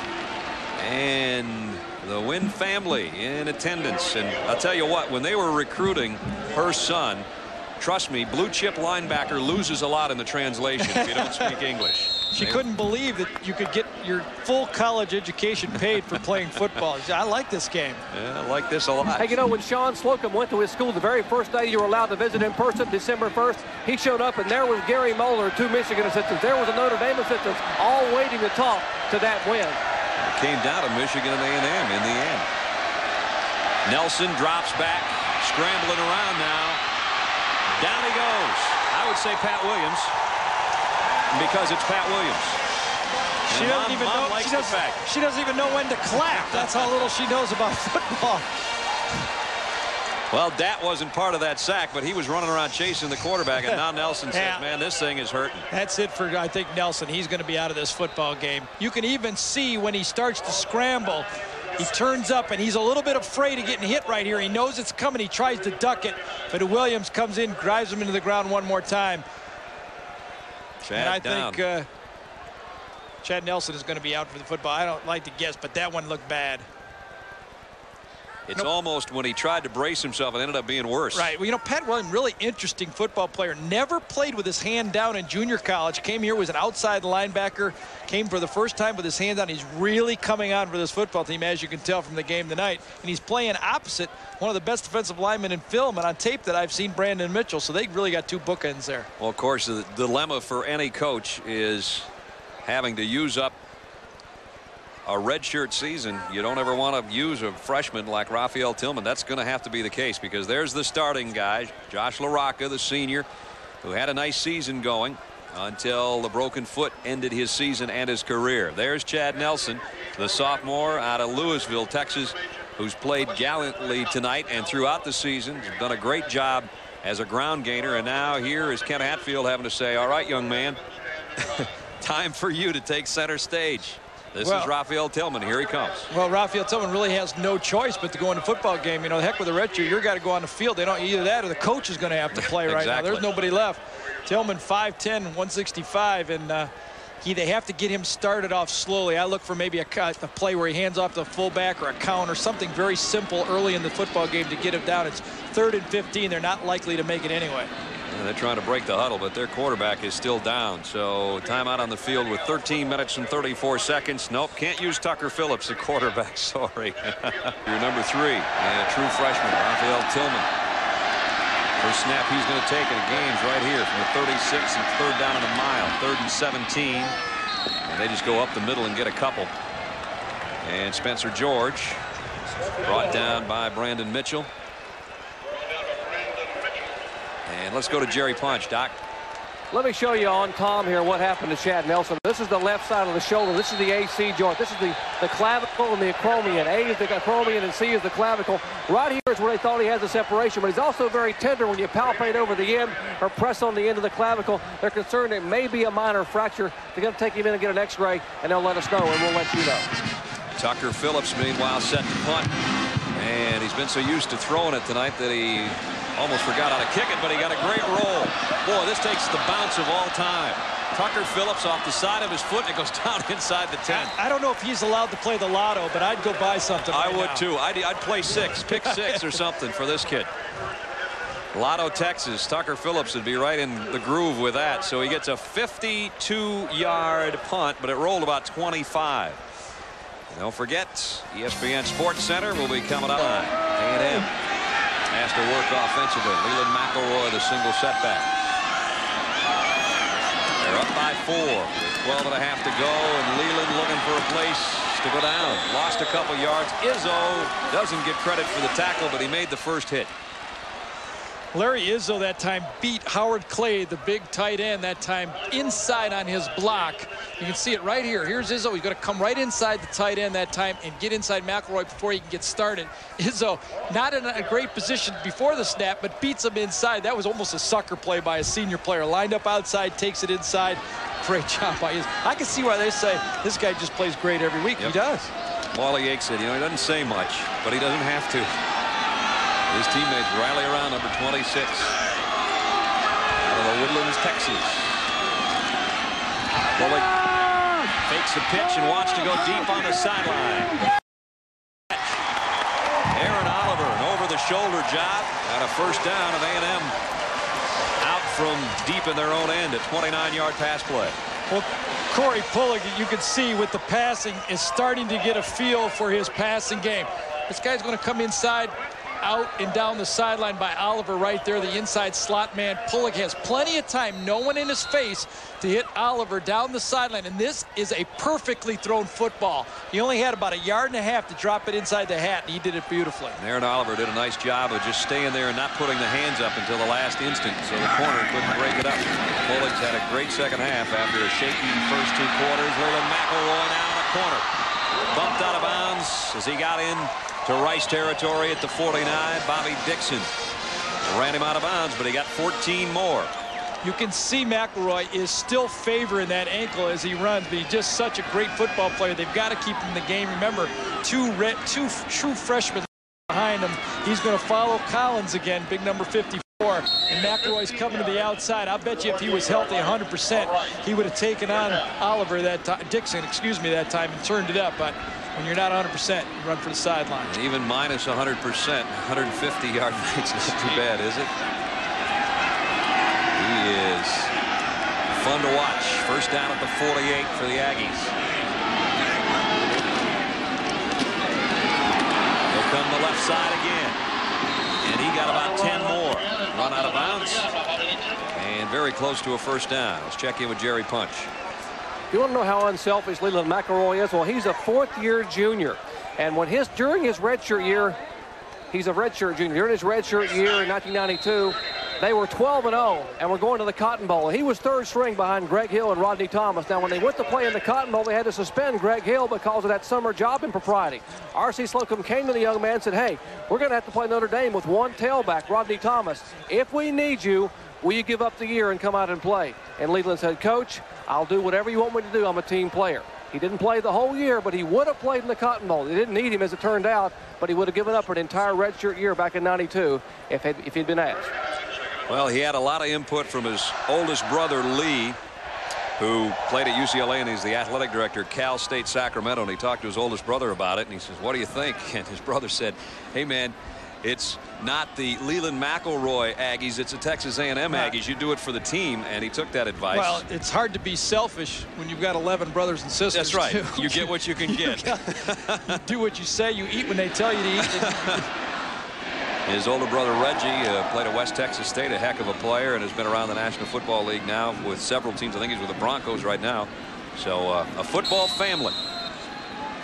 And the Nguyen family in attendance. And I'll tell you what, when they were recruiting her son, trust me, blue chip linebacker loses a lot in the translation if you don't speak English. She couldn't believe that you could get your full college education paid for playing football. I like this game. Yeah, I like this a lot. Hey, you know, when Shane Slocum went to his school the very first day you were allowed to visit in person, December 1st, he showed up, and there was Gary Moeller, two Michigan assistants. There was a Notre Dame assistant, all waiting to talk to that win. It came down to Michigan and A&M in the end. Nelson drops back, scrambling around now. Down he goes. I would say Pat Williams because it's Pat Williams. She doesn't even know. She doesn't, she doesn't even know when to clap. That's how little she knows about football. Well, that wasn't part of that sack, but he was running around chasing the quarterback, and now Nelson says, yeah. man, this thing is hurting. That's it for, I think, Nelson. He's going to be out of this football game. You can even see when he starts to scramble, he turns up, and he's a little bit afraid of getting hit right here. He knows it's coming. He tries to duck it, but Williams comes in, drives him into the ground one more time. Chad and I down. think uh, Chad Nelson is going to be out for the football. I don't like to guess, but that one looked bad. It's nope. almost when he tried to brace himself, it ended up being worse. Right. Well, you know, Pat Williams, really interesting football player. Never played with his hand down in junior college. Came here, was an outside linebacker. Came for the first time with his hand down. He's really coming on for this football team, as you can tell from the game tonight. And he's playing opposite one of the best defensive linemen in film and on tape that I've seen Brandon Mitchell. So they really got two bookends there. Well, of course, the dilemma for any coach is having to use up a redshirt season, you don't ever want to use a freshman like Raphael Tillman. That's going to have to be the case because there's the starting guy, Josh LaRocca, the senior, who had a nice season going until the broken foot ended his season and his career. There's Chad Nelson, the sophomore out of Lewisville, Texas, who's played gallantly tonight and throughout the season. He's done a great job as a ground gainer. And now here is Ken Hatfield having to say, all right, young man, time for you to take center stage. This well, is Raphael Tillman. Here he comes. Well, Raphael Tillman really has no choice but to go in a football game. You know, the heck with the red shirt, you're got to go on the field. They don't either that or the coach is going to have to play right now. There's nobody left. Tillman 5'10", 165, and uh, he they have to get him started off slowly. I look for maybe a, a play where he hands off the fullback or a count or something very simple early in the football game to get him down. It's third and 15. They're not likely to make it anyway. And they're trying to break the huddle, but their quarterback is still down. So timeout on the field with 13 minutes and 34 seconds. Nope, can't use Tucker Phillips, the quarterback. Sorry. Your number three, a true freshman, Raphael Tillman. First snap he's going to take in the game's right here from the 36 and third down and a mile. Third and 17. And they just go up the middle and get a couple. And Spencer George brought down by Brandon Mitchell. And let's go to Jerry Punch, Doc. Let me show you on Tom here what happened to Chad Nelson. This is the left side of the shoulder. This is the AC joint. This is the, the clavicle and the acromion. A is the acromion and C is the clavicle. Right here is where they thought he has the separation, but he's also very tender when you palpate over the end or press on the end of the clavicle. They're concerned it may be a minor fracture. They're going to take him in and get an x-ray, and they'll let us know, and we'll let you know. Tucker Phillips, meanwhile, set to punt. And he's been so used to throwing it tonight that he Almost forgot how to kick it, but he got a great roll. Boy, this takes the bounce of all time. Tucker Phillips off the side of his foot, and it goes down inside the 10. I, I don't know if he's allowed to play the lotto, but I'd go buy something I right would, now. too. I'd, I'd play six, pick six or something for this kid. Lotto, Texas. Tucker Phillips would be right in the groove with that. So he gets a 52-yard punt, but it rolled about 25. Don't forget, ESPN Sports Center will be coming up. A&M has to work offensively. Leland McElroy, the single setback. They're up by four. 12 and a half to go, and Leland looking for a place to go down. Lost a couple yards. Izzo doesn't get credit for the tackle, but he made the first hit. Larry Izzo that time beat Hayward Clay, the big tight end, that time inside on his block. You can see it right here. Here's Izzo. He's going to come right inside the tight end that time and get inside McElroy before he can get started. Izzo not in a great position before the snap, but beats him inside. That was almost a sucker play by a senior player. Lined up outside, takes it inside. Great job by Izzo. I can see why they say this guy just plays great every week. Yep. He does. Wally Yates said, you know, he doesn't say much, but he doesn't have to. His teammates rally around number 26 out of the Woodlands, Texas. Pullig fakes the pitch and wants to go deep on the sideline. Aaron Oliver, an over-the-shoulder job, and a first down of A&M out from deep in their own end, a 29-yard pass play. Well, Corey Pullig, you can see with the passing, is starting to get a feel for his passing game. This guy's going to come inside, out and down the sideline by Oliver right there, the inside slot man. Pullig has plenty of time, no one in his face, to hit Oliver down the sideline. And this is a perfectly thrown football. He only had about a yard and a half to drop it inside the hat, and he did it beautifully. Aaron Oliver did a nice job of just staying there and not putting the hands up until the last instant, so the corner couldn't break it up. Pullig's had a great second half after a shaky first two quarters. Leland McElroy now in the corner. Bumped out of bounds as he got in to Rice territory at the 49. Bobby Dixon ran him out of bounds, but he got 14 more. You can see McElroy is still favoring that ankle as he runs, but he's just such a great football player. They've got to keep him in the game. Remember, two, red, two true freshmen behind him. He's going to follow Collins again, big number 54. And McElroy's coming to the outside. I bet you if he was healthy 100%, he would have taken on Oliver that time, Dixon, excuse me, that time and turned it up. But when you're not 100%, you run for the sideline. Even minus 100%, 150 yard makes not too bad, is it? He is fun to watch. First down at the 48 for the Aggies. He'll come the left side again. And he got about 10 more. Run out of bounds. And very close to a first down. Let's check in with Jerry Punch. You want to know how unselfish Leland McElroy is? Well, he's a fourth-year junior. And when his during his redshirt year, he's a redshirt junior. During his redshirt year in 1992, they were 12 and 0 and were going to the Cotton Bowl. He was third string behind Greg Hill and Rodney Thomas. Now, when they went to play in the Cotton Bowl, they had to suspend Greg Hill because of that summer job impropriety. R.C. Slocum came to the young man and said, hey, we're going to have to play Notre Dame with one tailback, Rodney Thomas. If we need you, will you give up the year and come out and play? And Leland said, Coach, I'll do whatever you want me to do. I'm a team player. He didn't play the whole year, but he would have played in the Cotton Bowl. They didn't need him, as it turned out, but he would have given up an entire redshirt year back in 92 if, if he'd been asked. Well, he had a lot of input from his oldest brother, Lee, who played at UCLA, and he's the athletic director at Cal State Sacramento. And he talked to his oldest brother about it, and he says, what do you think? And his brother said, hey, man, it's not the Leland McElroy Aggies. It's the Texas A&M Aggies. You do it for the team, and he took that advice. Well, it's hard to be selfish when you've got 11 brothers and sisters. That's right. Too. You get what you can get. you do what you say. You eat when they tell you to eat. His older brother Reggie uh, played at West Texas State, a heck of a player, and has been around the National Football League now with several teams. I think he's with the Broncos right now. So uh, a football family